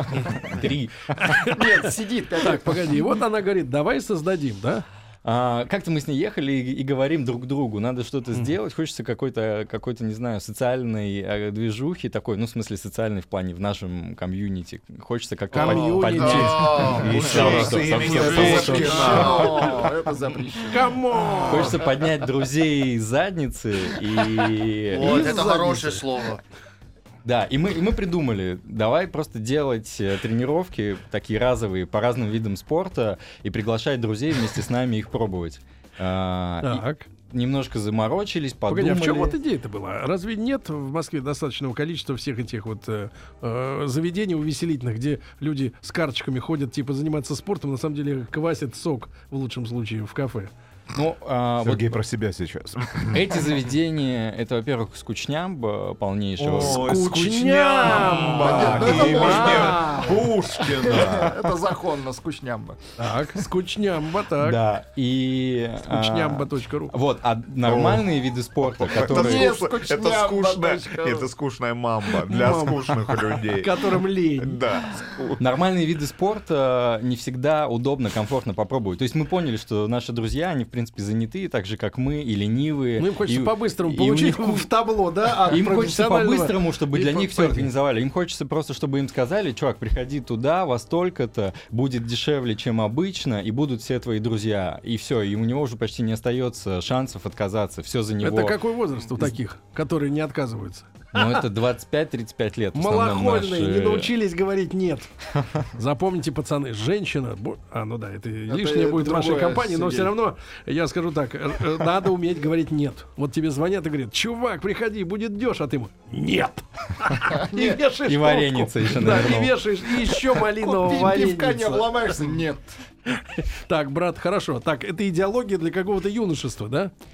Три. Нет, сидит. пять Так, погоди. И вот она говорит, давай создадим, да? А, как-то мы с ней ехали и, и говорим друг другу, надо что-то сделать, хочется какой-то, какой-то, не знаю, социальной э, движухи такой, ну, в смысле, социальной в плане в нашем комьюнити. Хочется как-то под- Комьюнити. поднять. о, И мужик, всё, ты что- имени что- Пушкина. О, Это запрещено. Камон! Хочется поднять друзей из задницы и... Вот, Из это задницы. хорошее слово. Да, и мы, и мы придумали, давай просто делать э, тренировки такие разовые по разным видам спорта и приглашать друзей вместе с нами их пробовать. А, и Так. немножко заморочились, подумали. Погоди, а в чем вот идея-то была? Разве нет в Москве достаточного количества всех этих вот э, э, заведений увеселительных, где люди с карточками ходят, типа заниматься спортом, на самом деле квасят сок в лучшем случае в кафе? Ну, а, вот Сергей про себя сейчас. эти заведения, это, во-первых, скучнямба полнейшего. Ой, скучнямба! скучнямба! Ну, это И можно. Пушкина! Это законно, скучнямба. Так, скучнямба, так. Да, и... а, Скучнямба.ру. Вот, а нормальные виды спорта, которые... Нет, Это скучно, это скучная, это скучная мамба для скучных А, людей. Которым лень. Да. Нормальные виды спорта э, не всегда удобно, комфортно попробовать. То есть мы поняли, что наши друзья, они, в принципе, занятые, так же, как мы, и ленивые. Ну, им хочется И- по-быстрому и у получить них- в табло, да? от Им хочется А, профессионального. по-быстрому, чтобы и для по- них все пойди. организовали. Им хочется просто, чтобы им сказали, чувак, приходи туда, во столько-то, будет дешевле, чем обычно, и будут все твои друзья. И все, и у него уже почти не остается шансов отказаться, все за него. Это какой возраст у таких, которые не отказываются? Ну, это 25-35 лет. в основном Малохольные, наши- не научились говорить нет. Запомните, пацаны, женщина. бо- А, ну да, это, лишнее будет в вашей другое компании, но все сидеть. равно, я скажу так, э, э, надо уметь говорить нет. Вот тебе звонят и говорят: чувак, приходи, будет дешь, а ты ему нет. И вешаешь И трубку. вареница еще Да, и навернул. вешаешь и еще малинового Купи пивка, не вареница. обломаешься. Нет. Так, брат, хорошо. Так, это идеология для какого-то юношества, да?